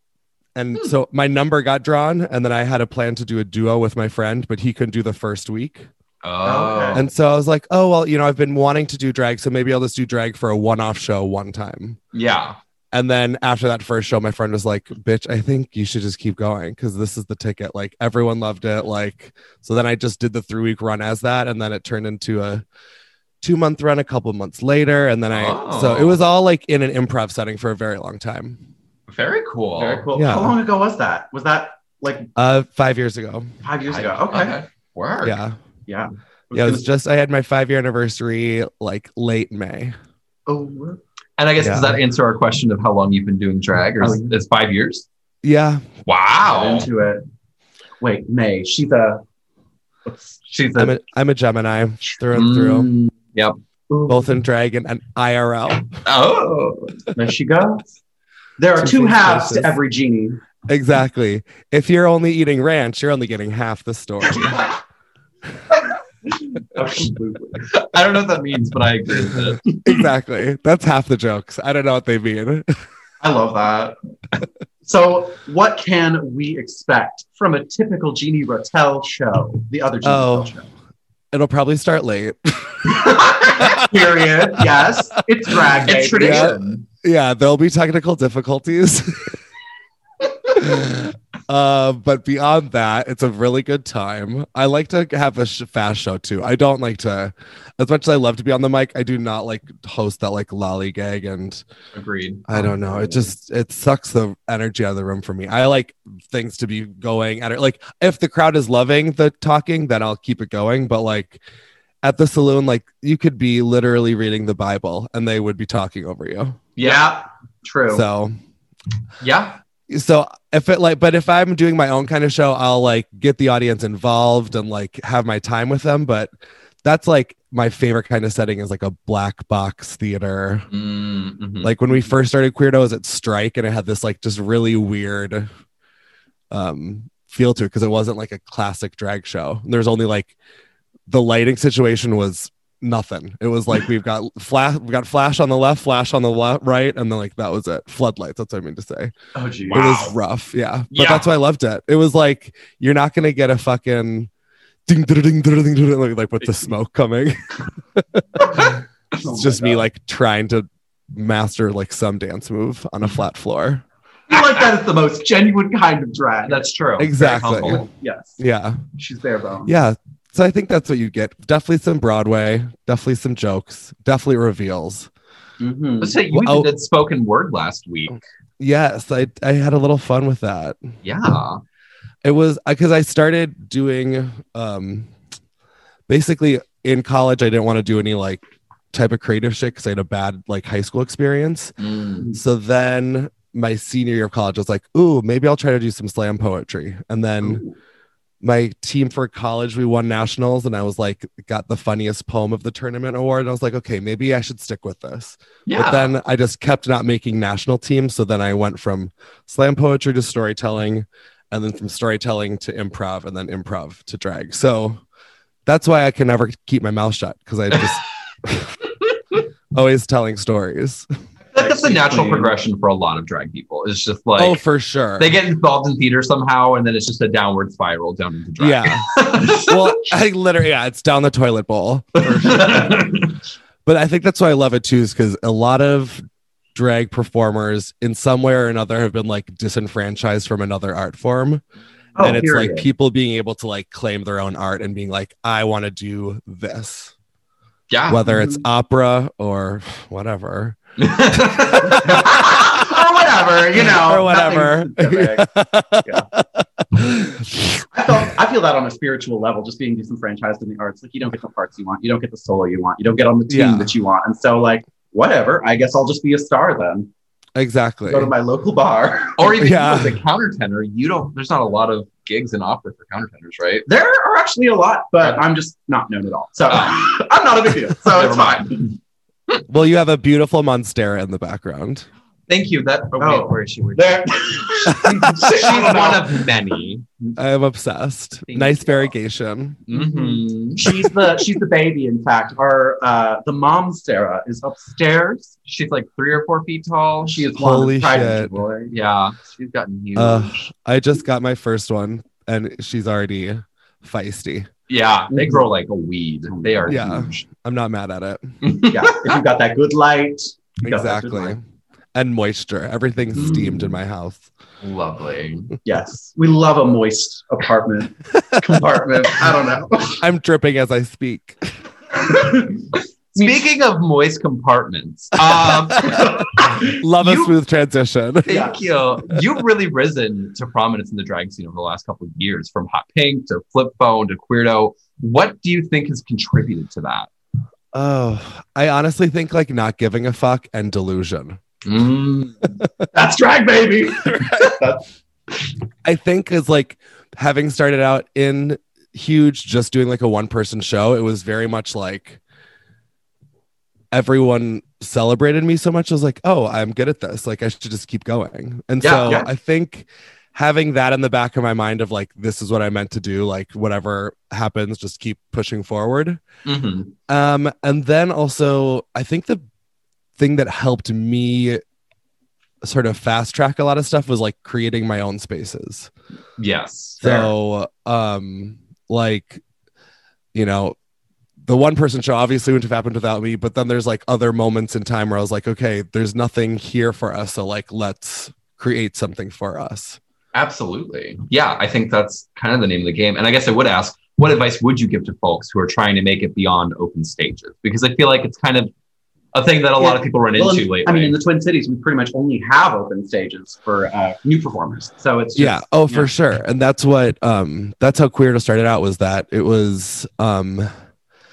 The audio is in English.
And so my number got drawn, and then I had a plan to do a duo with my friend, but he couldn't do the first week. Oh. Okay. And so I was like, oh, well, you know, I've been wanting to do drag, so maybe I'll just do drag for a one off show one time. Yeah. And then after that first show, my friend was like, "Bitch, I think you should just keep going because this is the ticket." Like everyone loved it. Like so, then I just did the three week run as that, and then it turned into a two month run a couple months later, and then I so it Oh. was all like in an improv setting for a very long time. Very cool. Very cool. Yeah. How long ago was that? Was that like Uh, five years ago. five years I- ago? Okay. Work. Yeah, Yeah. yeah. It was just I had my five year anniversary like late May. oh, And I guess Yeah. does that answer our question of how long you've been doing drag? Or is, Oh, is five years? Yeah, Wow. into it. Wait, May. She's a. She's I'm a I'm a Gemini through and through, Mm, Yep. Ooh, both in drag and, and IRL. Oh. There she goes. There are Two two big halves to faces. every genie. Exactly. If you're only eating ranch, you're only getting half the story. Absolutely. I don't know what that means, but I agree with it. exactly. That's half the jokes. I don't know what they mean. I love that. So, what can we expect from a typical Jeannie Rotel show? The other Jeannie Oh. Rotel show. It'll probably start late. Period. Yes, it's drag. It's baby. tradition. Yeah, there'll be technical difficulties. uh, but beyond that, it's a really good time. I like to have a sh- fast show too. I don't like to, as much as I love to be on the mic, I do not like to host that like lollygag and Agreed. I don't know. It just it sucks the energy out of the room for me. I like things to be going at it. Like if the crowd is loving the talking, then I'll keep it going. But like at the saloon, like you could be literally reading the Bible and they would be talking over you. Yeah. True. So Yeah. so if it like but if I'm doing my own kind of show, I'll like get the audience involved and like have my time with them. But that's like my favorite kind of setting is like a black box theater. Mm, mhm. like when we first started Queerdo, it was at Strike, and it had this like just really weird um feel to it because it wasn't like a classic drag show. There's only like the lighting situation was nothing. It was like we've got flash, we got flash on the left, flash on the le- right, and then like that was it. Floodlights. That's what I mean to say. Oh, geez. It was rough, yeah, but Yeah. that's why I loved it. It was like you're not gonna get a fucking ding ding ding ding ding ding like, like with the smoke coming Oh my it's just me God. like trying to master like some dance move on a flat floor. I feel like that is the most genuine kind of drag. That's true. Very Exactly. humble. yes. Yeah. She's bare bones. Yeah. So I think that's what you get. Definitely some Broadway, definitely some jokes, definitely reveals. Mhm. Let's say you Well, even did spoken word last week. Yes, I I had a little fun with that. Yeah. It was because I started doing um basically in college I didn't want to do any like type of creative shit because I had a bad like high school experience. Mm. So then my senior year of college I was like, ooh, maybe I'll try to do some slam poetry. And then my team for college, we won nationals, and I was like, got the funniest poem of the tournament award. And I was like, okay, maybe I should stick with this. Yeah. But then I just kept not making national teams. So then I went from slam poetry to storytelling, and then from storytelling to improv, and then improv to drag. So that's why I can never keep my mouth shut because I just always telling stories. Like, that's the natural Explain. progression for a lot of drag people. It's just like oh, for sure. they get involved in theater somehow, and then it's just a downward spiral down into drag. yeah. well, I literally, yeah, it's down the toilet bowl. Yeah. But I think that's why I love it too, is because a lot of drag performers in some way or another have been like disenfranchised from another art form. Oh, and it's period. like people being able to like claim their own art and being like, I want to do this, Yeah. whether it's opera or whatever. or whatever, you know, or whatever. nothing specific. I, felt, I feel that on a spiritual level, just being disenfranchised in the arts. Like you don't get the parts you want, you don't get the solo you want, you don't get on the team Yeah. that you want, and so like whatever. I guess I'll just be a star then. exactly. Go to my local bar. or even Yeah. as a countertenor, you don't. There's not a lot of gigs in opera for countertenors, right? There are actually a lot, but I'm just not known at all. So I'm not a big deal. So Never it's mind. fine. Well, you have a beautiful Monstera in the background. Thank you. That. Oh, Oh. wait, where is she? Where- There. She's I don't one know. of many. I am obsessed. Thank nice you. variegation. Mhm. She's the she's the baby. In fact, our uh, the mom Sarah is upstairs. She's like three or four feet tall. She She, is one Holy pride and shit. joy. yeah, she's gotten huge. Ugh. I just got my first one and she's already feisty. yeah, they grow like a weed. They are Yeah. huge. I'm not mad at it. Yeah, if you got that good light, you got that good Exactly. And moisture. Everything's steamed in my house. Lovely. Yes, we love a moist apartment compartment. I don't know. I'm dripping as I speak. Speaking of moist compartments, um, Love a You- smooth transition. thank you. You've really risen to prominence in the drag scene over the last couple of years, from Hot Pink to Flip Phone to Queerdo. What do you think has contributed to that? Oh, I honestly think like not giving a fuck and delusion. Mm, That's drag, baby. I think is like having started out in huge, just doing like a one person show, it was very much like everyone celebrated me so much. I was like, oh, I'm good at this. Like, I should just keep going. And Yeah, so yeah. I think having that in the back of my mind of like, this is what I meant to do, like, whatever happens, just keep pushing forward. mhm. Um, and then also, I think the thing that helped me sort of fast track a lot of stuff was like creating my own spaces. Yes. So, um, like, you know, the one person show obviously wouldn't have happened without me, but then there's like other moments in time where I was like, okay, there's nothing here for us. So, like, let's create something for us. Absolutely. Yeah, I think that's kind of the name of the game. And I guess I would ask, what advice would you give to folks who are trying to make it beyond open stages? Because I feel like it's kind of a thing that a lot of people run Well, into in- lately. I mean, in the Twin Cities, we pretty much only have open stages for uh, new performers. So it's just, yeah oh for yeah. sure and that's what um that's how queer to started out was that it was um